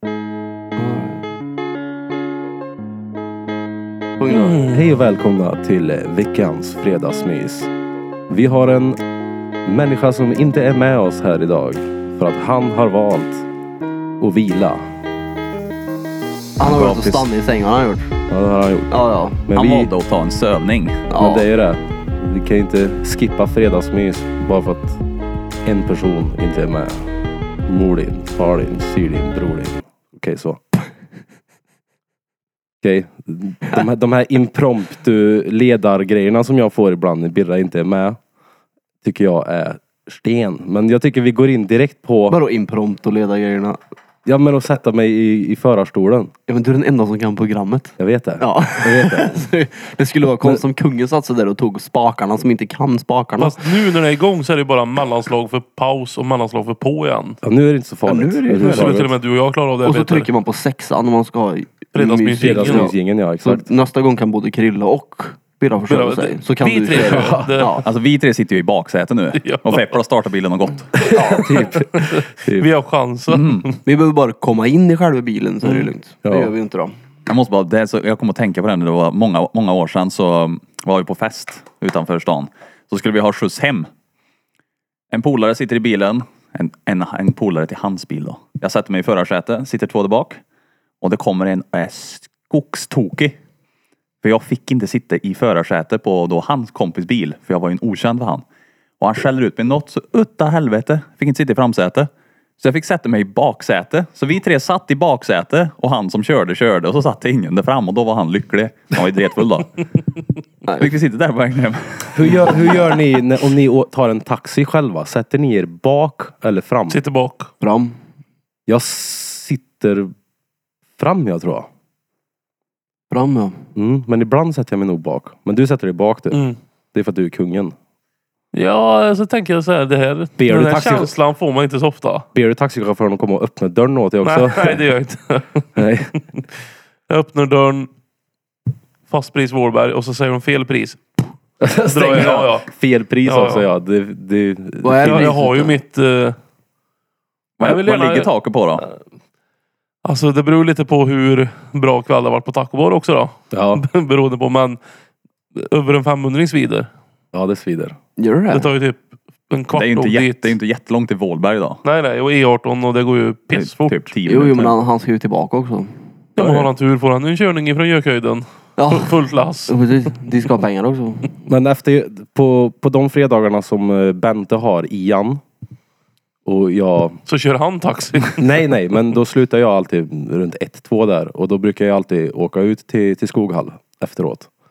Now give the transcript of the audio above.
Sjung då. Mm. Hej och välkomna till eh, veckans fredagsmys. Vi har en människa som inte är med oss här idag. För att han har valt att vila. Han har varit och Gapis. stannat i sängen han har gjort. Ja, det har han gjort. Ja, ja. Men Han vi, valde att ta en sövning. ja. Men det är ju det. Vi kan ju inte skippa fredagsmys bara för att en person inte är med. Mor din, far din, syr din, bror din. Okej så. Okej. De, här- de här impromptu ledargrejerna som jag får ibland när Birra inte är med. Tycker jag är sten. Men jag tycker vi går in direkt på... Vadå impromptu ledargrejerna? Ja men att sätta mig i, i förarstolen. Ja men du är den enda som kan programmet. Jag vet det. Ja. Jag vet det. det skulle vara konstigt om kungen satt sig där och tog spakarna som inte kan spakarna. Fast nu när det är igång så är det bara mellanslag för paus och mellanslag för på igen. Ja, nu är det inte så farligt. Ja, nu är det ju Det skulle överhuvudtaget. till och med du och jag klara av det. och så Peter. trycker man på sexan om man ska ha Fredagsmys. mysigt. Fredagsmysgängen ja, Så exakt. nästa gång kan både Krille och Birra försörja Birra, sig. det- Så kan vi du tre köra. gör det. Ja. Alltså vi tre sitter ju i baksätet nu. Ja. Och Feppe har startat bilen och gått. Typ. Vi har chansen. Vi behöver bara komma in i själva bilen så Mm. är det lugnt. Ja. Det gör vi inte då. Jag måste bara, det här, så jag kom att tänka på det här när det var många, många år sedan så var vi på fest utanför stan. Så skulle vi ha skjuts hem. En polare sitter i bilen. En, en, en polare till hans bil då. Jag sätter mig i förarsätet, sitter två där bak. Och det kommer en och är skogstokig. För jag fick inte sitta i förarsätet på då hans kompis bil. För jag var ju en okänd för han. Och han skäller ut mig något så utta helvete. Fick inte sitta i framsätet. Så jag fick sätta mig i baksätet. Så vi tre satt i baksätet och han som körde körde och så satt det ingen där fram och då var han lycklig. Han var ju dretfull då. Fick vi sitta där på vägen hem. Hur gör, hur gör ni när, om ni å- tar en taxi själva? Sätter ni er bak eller fram? Sitter bak. Fram. Jag sitter fram jag tror jag. Fram ja. Mm, men ibland sätter jag mig nog bak. Men du sätter dig bak du. Mm. Det är för att du är kungen. Ja, så tänker jag så här. Det här Ber den du här taxi- känslan får man inte så ofta. Ber du taxichauffören att komma och öppna dörren åt dig också? Nej, nej, det gör jag inte. Nej. Jag öppnar dörren. Fastpris Vårberg och så säger de fel pris. Drar Stänger jag, ja, av. ja. Fel pris Ja, ja. också ja. Det, det, Vad är Jag, det? jag har ju mitt... eh, Vad, jag vill vad gärna- ligger taket på då? Alltså det beror lite på hur bra kväll det har varit på Taco Bar också då. Ja, Beroende på men över en 500 svider. ja, det svider. Gör du Det det? tar ju typ en kvart Det är ju inte, att gå jätte, dit. det är ju inte jättelångt till Vålberg idag. Nej, nej. Och E18 och det går ju Det är pissfort. Typ 10 Jo, jo minuter. men han, han ska ju tillbaka också. Ja, men har han tur får han en körning ifrån Gökhöjden. Ja. Fullt lass. Ja, precis. De ska ha pengar också. Men efter, på, på de fredagarna som eh, Bente har Ian och jag Så kör han taxi. Nej, nej, men då slutar jag alltid runt ett, två där. Och då brukar jag alltid åka ut till, till Skoghall efteråt.